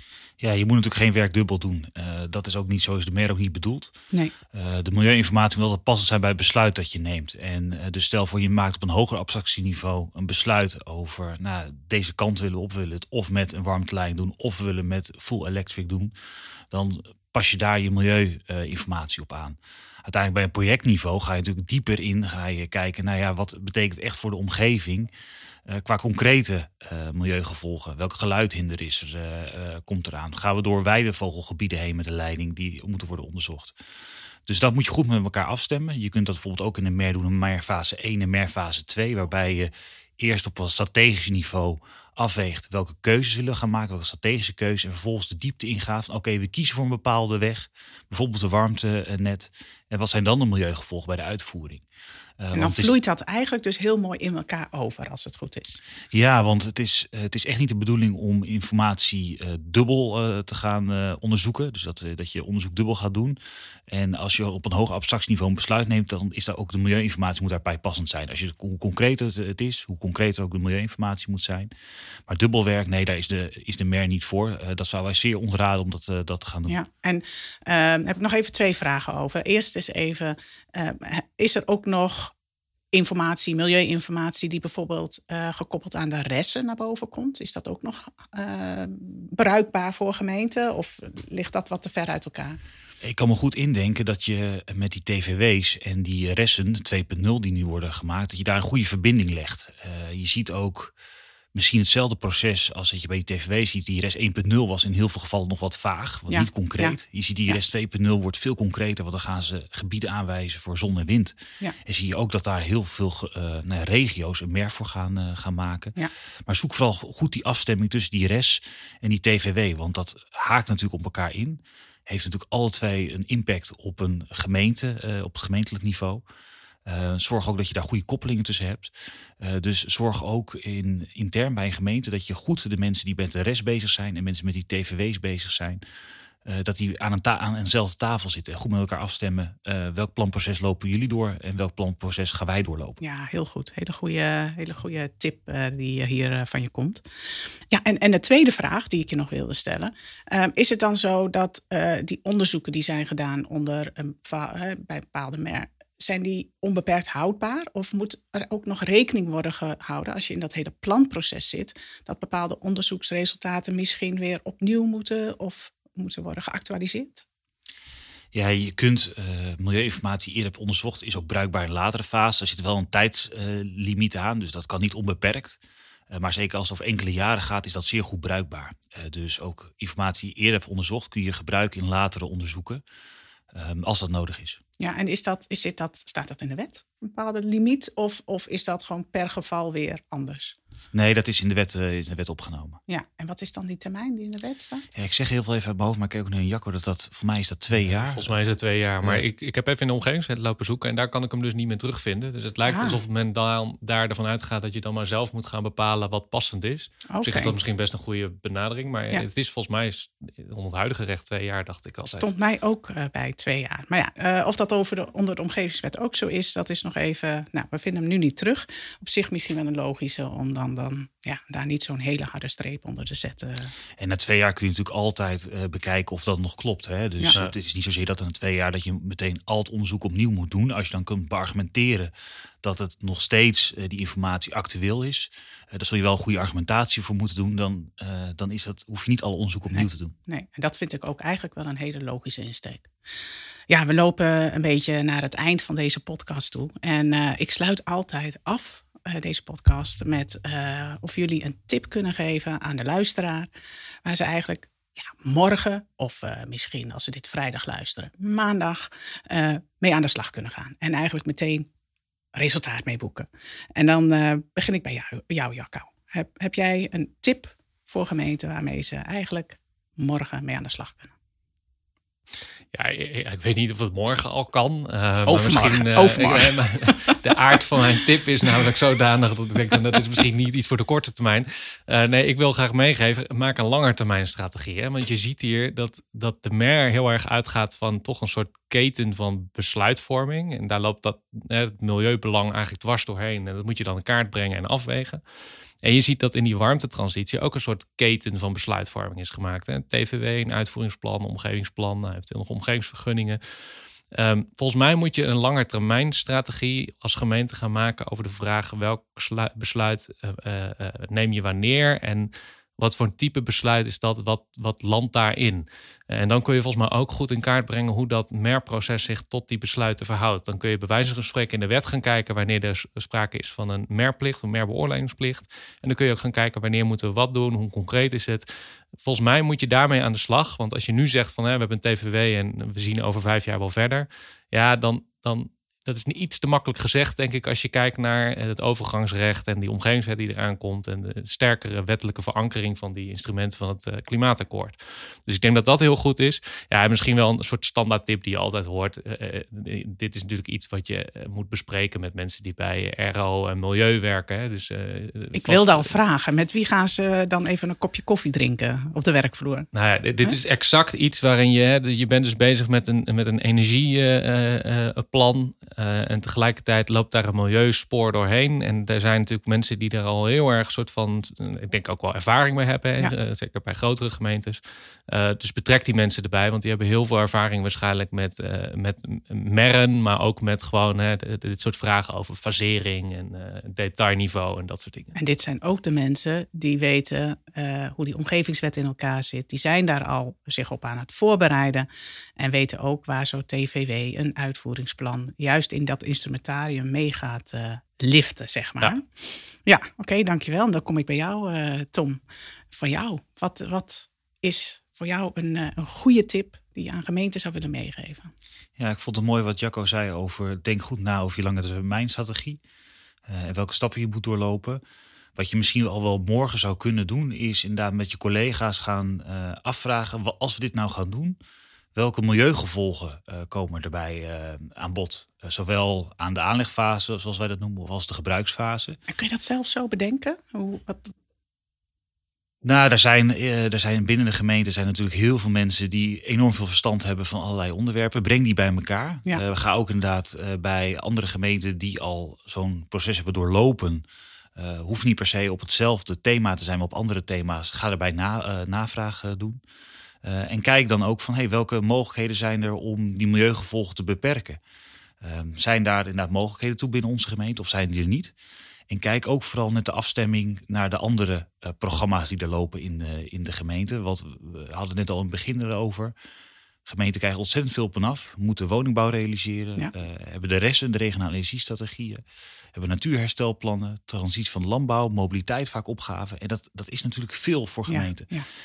Ja, je moet natuurlijk geen werk dubbel doen. Uh, dat is ook niet zo, is de meer ook niet bedoeld. Nee. Uh, de milieuinformatie moet altijd passend zijn bij het besluit dat je neemt. En uh, dus stel voor je maakt op een hoger abstractieniveau een besluit over, nou, deze kant willen we op, willen het of met een warmtelijn doen, of we willen met full electric doen. Dan pas je daar je milieuinformatie op aan uiteindelijk bij een projectniveau ga je natuurlijk dieper in. Ga je kijken, nou ja, wat betekent echt voor de omgeving? Uh, qua concrete uh, milieugevolgen. Welke geluidhinder is uh, komt eraan? Gaan we door weidevogelgebieden heen met de leiding die moeten worden onderzocht? Dus dat moet je goed met elkaar afstemmen. Je kunt dat bijvoorbeeld ook in een MER doen, een MER fase 1 en MER fase 2, waarbij je eerst op een strategisch niveau afweegt welke keuzes zullen we gaan maken, welke strategische keuze, en vervolgens de diepte ingaat oké, we kiezen voor een bepaalde weg, bijvoorbeeld de warmtenet, en wat zijn dan de milieugevolgen bij de uitvoering? Uh, en dan vloeit dat eigenlijk dus heel mooi in elkaar over als het goed is. Ja, want het is, het is echt niet de bedoeling om informatie uh, dubbel uh, te gaan onderzoeken. Dus dat, dat je onderzoek dubbel gaat doen. En als je op een hoog abstractieniveau een besluit neemt, dan is daar ook de milieuinformatie moet daarbij passend zijn. Als je, hoe concreter het is, hoe concreter ook de milieuinformatie moet zijn. Maar dubbelwerk, nee, daar is de, is de MER niet voor. Dat zou wij zeer ontraden om dat, dat te gaan doen. Ja, en uh, heb ik nog even twee vragen over. Eerst is even, is er ook nog informatie, milieuinformatie, die bijvoorbeeld uh, gekoppeld aan de resten naar boven komt. Is dat ook nog uh, bruikbaar voor gemeenten of ligt dat wat te ver uit elkaar? Ik kan me goed indenken dat je met die TVW's en die ressen 2.0 die nu worden gemaakt, dat je daar een goede verbinding legt. Uh, je ziet ook misschien hetzelfde proces als dat je bij die TVW ziet. Die RES 1.0 was in heel veel gevallen nog wat vaag, wat niet concreet. Je ziet die RES 2.0 wordt veel concreter, want dan gaan ze gebieden aanwijzen voor zon en wind. En zie je ook dat daar heel veel uh, nou, regio's een merk voor gaan, uh, gaan maken. Maar zoek vooral goed die afstemming tussen die RES en die TVW, want dat haakt natuurlijk op elkaar in. Heeft natuurlijk alle twee een impact op een gemeente, uh, op het gemeentelijk niveau. Uh, zorg ook dat je daar goede koppelingen tussen hebt. Uh, dus zorg ook in, intern bij een gemeente dat je goed de mensen die met de rest bezig zijn en mensen met die TVW's bezig zijn, uh, dat die aan, een eenzelfde tafel zitten en goed met elkaar afstemmen. welk planproces lopen jullie door en welk planproces gaan wij doorlopen? Ja, heel goed. Hele goede, hele goede tip die hier van je komt. Ja, en, en de tweede vraag die ik je nog wilde stellen. is het dan zo dat die onderzoeken die zijn gedaan onder een, bij bepaalde merken zijn die onbeperkt houdbaar? Of moet er ook nog rekening worden gehouden als je in dat hele planproces zit, dat bepaalde onderzoeksresultaten misschien weer opnieuw moeten of moeten worden geactualiseerd? Ja, je kunt uh, milieuinformatie eerder onderzocht, is ook bruikbaar in latere fase. Er zit wel een tijdslimiet uh, aan, dus dat kan niet onbeperkt. Uh, maar zeker als het over enkele jaren gaat, is dat zeer goed bruikbaar. dus ook informatie die eerder onderzocht, kun je gebruiken in latere onderzoeken, ehm, als dat nodig is. Ja, en is dat, is dit dat, staat dat in de wet? Een bepaalde limiet? Of, of is dat gewoon per geval weer anders? Nee, dat is in de wet, uh, in de wet opgenomen. Ja, en wat is dan die termijn die in de wet staat? Ja, ik zeg heel veel even uit mijn hoofd, maar ik kijk ook naar Jacco dat dat voor mij is dat twee jaar. Volgens mij is het twee jaar. Maar ik, ik heb even in de omgevingswet lopen zoeken en daar kan ik hem dus niet meer terugvinden. Dus het lijkt ah. alsof men daar, daar ervan uitgaat dat je dan maar zelf moet gaan bepalen wat passend is. Okay. Op zich is dat misschien best een goede benadering, maar ja. het is volgens mij onder het huidige recht twee jaar, dacht ik altijd. Stond mij ook uh, bij twee jaar. Maar ja, uh, of dat over de, onder de omgevingswet ook zo is, dat is nog even. Nou, we vinden hem nu niet terug. Op zich misschien wel een logische om dan, dan ja, daar niet zo'n hele harde streep onder te zetten. En na twee jaar kun je natuurlijk altijd uh, bekijken of dat nog klopt. Hè? Dus ja. het is niet zozeer dat na twee jaar dat je meteen al het onderzoek opnieuw moet doen. Als je dan kunt beargumenteren dat het nog steeds uh, die informatie actueel is. Uh, daar zul je wel een goede argumentatie voor moeten doen. Dan, dan is dat, hoef je niet alle onderzoek opnieuw nee. te doen. Nee, en dat vind ik ook eigenlijk wel een hele logische insteek. Ja, we lopen een beetje naar het eind van deze podcast toe. En ik sluit altijd af deze podcast met uh, of jullie een tip kunnen geven aan de luisteraar. Waar ze eigenlijk ja, morgen, of uh, misschien als ze dit vrijdag luisteren, maandag, mee aan de slag kunnen gaan. En eigenlijk meteen resultaat mee boeken. En dan begin ik bij jou, jou Jacco. Heb, heb jij een tip voor gemeenten waarmee ze eigenlijk morgen mee aan de slag kunnen? Ja, ik weet niet of het morgen al kan. Uh, Overmorgen. Uh, Overmorgen. de aard van mijn tip is namelijk zodanig dat ik denk dat is misschien niet iets voor de korte termijn. Uh, nee, ik wil graag meegeven, maak een langetermijn strategie. Hè? Want je ziet hier dat, dat de MER heel erg uitgaat van toch een soort keten van besluitvorming. En daar loopt dat, het milieubelang eigenlijk dwars doorheen. En dat moet je dan in kaart brengen en afwegen. En je ziet dat in die warmtetransitie ook een soort keten van besluitvorming is gemaakt. Hè? TVW, een uitvoeringsplan, omgevingsplan, nou, eventueel nog omgevingsvergunningen. Um, volgens mij moet je een langetermijnstrategie als gemeente gaan maken over de vraag welk besluit uh, uh, uh, neem je wanneer en wat voor een type besluit is dat? Wat, wat landt daarin? En dan kun je volgens mij ook goed in kaart brengen hoe dat MER-proces zich tot die besluiten verhoudt. Dan kun je bij wijze van spreken in de wet gaan kijken wanneer er sprake is van een MER-plicht, een MER-beoordelingsplicht. En dan kun je ook gaan kijken wanneer moeten we wat doen, hoe concreet is het. Volgens mij moet je daarmee aan de slag. Want als je nu zegt van hè, we hebben een TVW en we zien over vijf jaar wel verder. Ja, dan, dan dat is niet iets te makkelijk gezegd, denk ik, als je kijkt naar het overgangsrecht en die omgevingswet die eraan komt en de sterkere wettelijke verankering van die instrumenten van het uh, klimaatakkoord. Dus ik denk dat dat heel goed is. Ja, misschien wel een soort standaard tip die je altijd hoort. Uh, dit is natuurlijk iets wat je moet bespreken met mensen die bij RO en milieu werken. Hè. Dus, ik wilde al vragen, met wie gaan ze dan even een kopje koffie drinken op de werkvloer? Nou ja, dit, is exact iets waarin je, je bent dus bezig met een, met een energieplan. Uh, en tegelijkertijd loopt daar een milieuspoor doorheen. En er zijn natuurlijk mensen die er al heel erg soort van, ik denk ook wel ervaring mee hebben. Ja. zeker bij grotere gemeentes. dus betrek die mensen erbij, want die hebben heel veel ervaring waarschijnlijk met, met merren, maar ook met gewoon hè, dit soort vragen over fasering en detailniveau en dat soort dingen. En dit zijn ook de mensen die weten hoe die omgevingswet in elkaar zit. Die zijn daar al zich op aan het voorbereiden en weten ook waar zo'n TVW een uitvoeringsplan juist in dat instrumentarium mee gaat uh, liften, zeg maar. Ja, ja oké, dankjewel. En dan kom ik bij jou, uh, Tom. Van jou, wat, wat is voor jou een, uh, een goede tip die je aan gemeenten zou willen meegeven? Ja, ik vond het mooi wat Jacco zei over denk goed na over je lange termijn strategie. en welke stappen je moet doorlopen. Wat je misschien al wel morgen zou kunnen doen, is inderdaad met je collega's gaan afvragen: als we dit nou gaan doen, welke milieugevolgen uh, komen erbij uh, aan bod? Uh, zowel aan de aanlegfase, zoals wij dat noemen, of als de gebruiksfase. En kun je dat zelf zo bedenken? Hoe, wat... Nou, er zijn, er zijn binnen de gemeente zijn natuurlijk heel veel mensen die enorm veel verstand hebben van allerlei onderwerpen. Breng die bij elkaar. Ja. we gaan ook inderdaad bij andere gemeenten die al zo'n proces hebben doorlopen. hoeft niet per se op hetzelfde thema te zijn, maar op andere thema's. Ga erbij na, navraag doen. Uh, en kijk dan ook van hey, welke mogelijkheden zijn er om die milieugevolgen te beperken. Uh, zijn daar inderdaad mogelijkheden toe binnen onze gemeente of zijn die er niet? En kijk ook vooral met de afstemming naar de andere uh, programma's die er lopen in, de, in de gemeente. Want we hadden net al in het begin erover. Gemeenten krijgen ontzettend veel op en af, moeten woningbouw realiseren, ja. hebben de resten, de regionale energiestrategieën hebben natuurherstelplannen, transitie van landbouw, mobiliteit vaak opgaven. En dat, dat is natuurlijk veel voor gemeenten.